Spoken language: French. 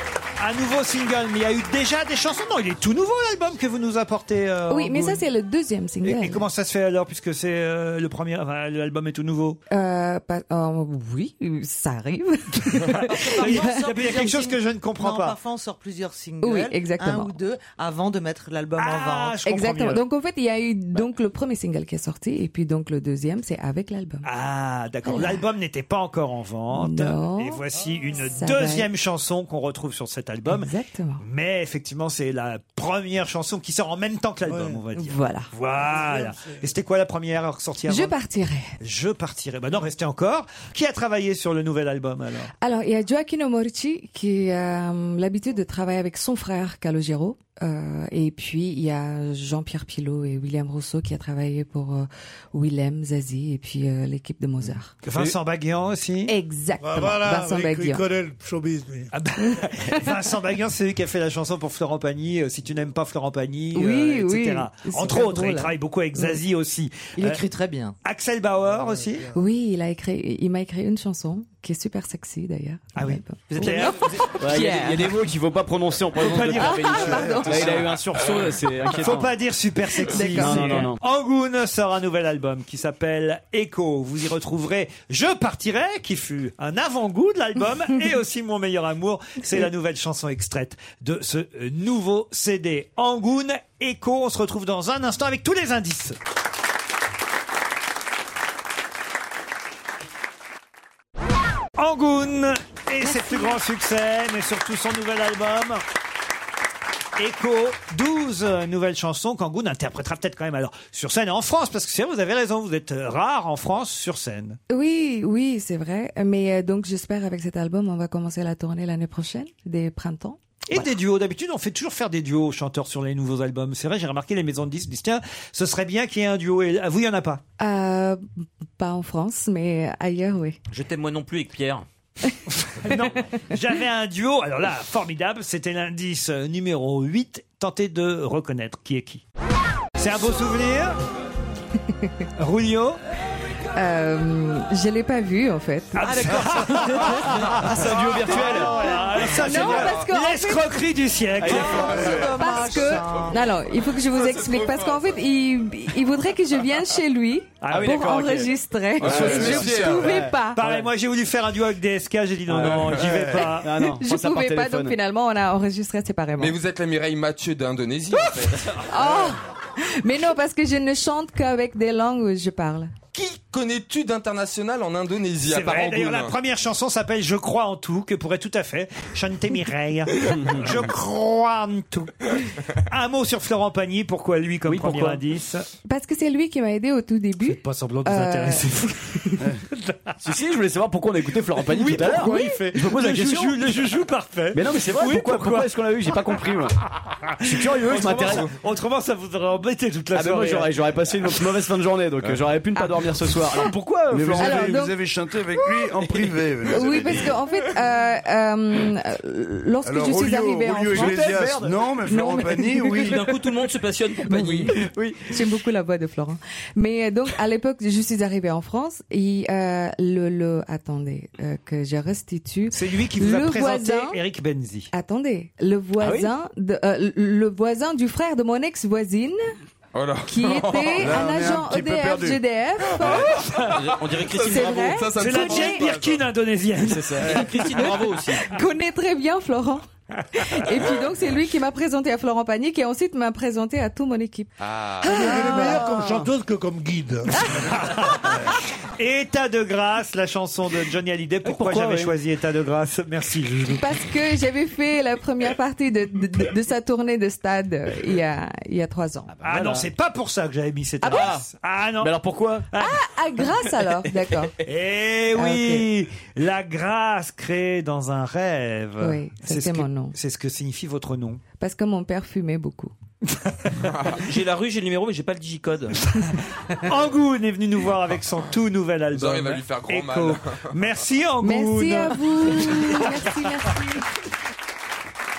Un nouveau single, mais il y a eu déjà des chansons. Non, il est tout nouveau l'album que vous nous apportez. euh, Oui, mais Angoune. ça, c'est le deuxième Et, et single. comment ça se fait alors, puisque c'est euh, le premier, enfin, l'album est tout nouveau Euh, pas- euh, oui, ça arrive. Il y a- il y a quelque chose que je ne comprends Non, pas. Parfois, on sort plusieurs singles, Oui, exactement. un ou deux, avant de mettre l'album Ah, en vente. Exactement. Donc en fait, il y a eu donc le premier single qui est sorti et puis donc le deuxième, c'est avec l'album. Ah, d'accord. L'album n'était pas encore en vente. Et voici une Ça va deuxième chanson qu'on retrouve sur cet album. Exactement. Mais effectivement, c'est la première chanson qui sort en même temps que l'album, on va dire. Voilà. Voilà. Et c'était quoi la première sortie avant Je partirai. Je partirai. Bah non, restez encore. Qui a travaillé sur le nouvel album alors Alors, il y a Joaquino Morci qui a euh, l'habitude de travailler avec son frère Calogero. Euh, et puis, il y a Jean-Pierre Pilot et William Rousseau qui a travaillé pour euh, Willem, Zazie et puis euh, l'équipe de Mozart. Vincent Baguian aussi Bah Exactement. Vincent Baguian. le showbiz, lui. Ah bah, Vincent Baguian, c'est lui qui a fait la chanson pour Florent Pagny, euh, Si tu n'aimes pas Florent Pagny, Oui, euh, etc. oui. C'est Entre très autres, il drôle. travaille beaucoup avec Zazie aussi. Il Euh, écrit très bien. Axel Bauer aussi Oui, il a écrit, il m'a écrit une chanson qui est super sexy d'ailleurs. Ah oui. Vous êtes Pierre Il y, a- il y a des mots qu'il faut pas prononcer en présence pas de dire. Pierre Bénichou. Ah, pardon. Là, il a eu un sursaut, c'est inquiétant. Faut pas dire super sexy. D'accord. Non, non, non, non. Angoon sort un nouvel album qui s'appelle Echo. Vous y retrouverez Je partirai, qui fut un avant-goût de l'album, et aussi Mon meilleur amour. C'est la nouvelle chanson extraite de ce euh, nouveau CD. Angoon, Echo. On se retrouve dans un instant avec tous les indices. Angoon et ses plus grands succès, mais surtout son nouvel album. Echo, 12 euh, nouvelles chansons qu'Angoun interprétera peut-être quand même alors sur scène et en France, parce que c'est vrai, vous avez raison, vous êtes euh, rare en France sur scène. Oui, oui, c'est vrai. Mais euh, donc, j'espère avec cet album, on va commencer la tournée l'année prochaine, des printemps. Et des duos, d'habitude on fait toujours faire des duos aux chanteurs sur les nouveaux albums. C'est vrai, j'ai remarqué les maisons de disques disent tiens, ce serait bien qu'il y ait un duo et à vous il n'y en a pas. Euh, pas en France, mais ailleurs, oui. Je t'aime moi non plus avec Pierre. J'avais un duo, alors là, formidable, c'était l'indice euh, numéro 8, tentez de reconnaître qui est qui. C'est un beau souvenir Rulio Euh, je l'ai pas vu en fait. Ah, c'est un duo virtuel. ça, c'est Ah, Non, vrai. parce que, en fait- L'escroquerie du Ah, siècle. Parce que, alors, il faut que je vous explique parce qu'en fait, il, il voudrait que je vienne chez lui Ah oui, pour d'accord, ok. enregistrer. je ne pouvais pas. Pareil, moi j'ai voulu faire un duo avec DSK, j'ai dit non, Ouais. non, j'y vais Ouais. pas. Ah non, Je pouvais pas, donc finalement, on a enregistré séparément. Mais vous êtes la Mireille Mathieu d'Indonésie. en fait. Oh Mais non, parce que je ne chante qu'avec des langues où je parle. Qui connais-tu d'international en Indonésie à C'est part vrai, d'ailleurs la Angoune première chanson s'appelle Je crois en tout, que pourrait tout à fait chanter Mireille. Je crois en tout. Un mot sur Florent Pagny, pourquoi lui comme premier pourquoi indice Parce que c'est lui qui m'a aidé au tout début. Pas semblant de vous Euh, intéresser. Si, si, je voulais savoir pourquoi on a écouté Florent Pagny Oui, tout à l'heure. pourquoi il fait Je me pose la le question. joujou, le joujou parfait. Mais non, mais c'est vrai, Oui, pourquoi, pourquoi pourquoi est-ce qu'on l'a eu J'ai pas compris, moi. Je suis curieux, je Autrement, m'intéresse. ça- Autrement, ça voudrait embêter toute la Ah ben moi soirée. j'aurais, j'aurais passé une mauvaise fin de journée donc euh, j'aurais pu ne pas dormir ce soir. Alors pourquoi euh, Mais vous, Florent avez, Pagny vous avez chanté avec lui en privé. vous nous avez Oui, dit. parce qu'en fait, euh, euh, euh, lorsque Alors, je suis Rolio- arrivée en Rolio France, Iglesias, non, mais Florent Pagny, oui. D'un coup, tout le monde se passionne pour Pagny. Oui. J'aime beaucoup la voix de Florent. Mais euh, donc, à l'époque, je suis arrivée en France et euh, le, le, attendez, euh, que je restitue. C'est lui qui vous a le présenté Ah voisin- Eric Benzi. Attendez, le voisin, de, euh, le voisin du frère de mon ex-voisine Oh là. qui était Là, un on est agent E petit peu EDF, perdu. GDF. On dirait C'est Christine vrai Bravo. Ça, ça me C'est la surprend Jane pas, Birkin indonésienne. C'est ça. Christine Bravo aussi. connaît très bien Florent. Et puis donc c'est lui qui m'a présenté à Florent Pagny qui ensuite m'a présenté à toute mon équipe. Elle est meilleure comme chanteuse que comme guide. État de grâce, la chanson de Johnny Hallyday. Pourquoi, pourquoi, j'avais oui. choisi État de grâce Merci. Joujou. Parce que j'avais fait la première partie de, de, de- de sa tournée de stade euh, il y a, il y a trois ans. Ah non, c'est pas pour ça que j'avais mis cette adresse. Ah non. Mais alors pourquoi Ah, grâce alors, d'accord. Ah, Eh oui, la grâce créée dans un rêve. Oui, C'est ce c'était que- mon nom. C'est ce que signifie votre nom. Parce que mon père fumait beaucoup. J'ai la rue, j'ai le numéro, mais j'ai pas le digicode. Angoun est venu nous voir avec son tout nouvel album. arrivez à lui faire grand Echo. mal. Merci Angoun. Merci à vous. Merci, merci.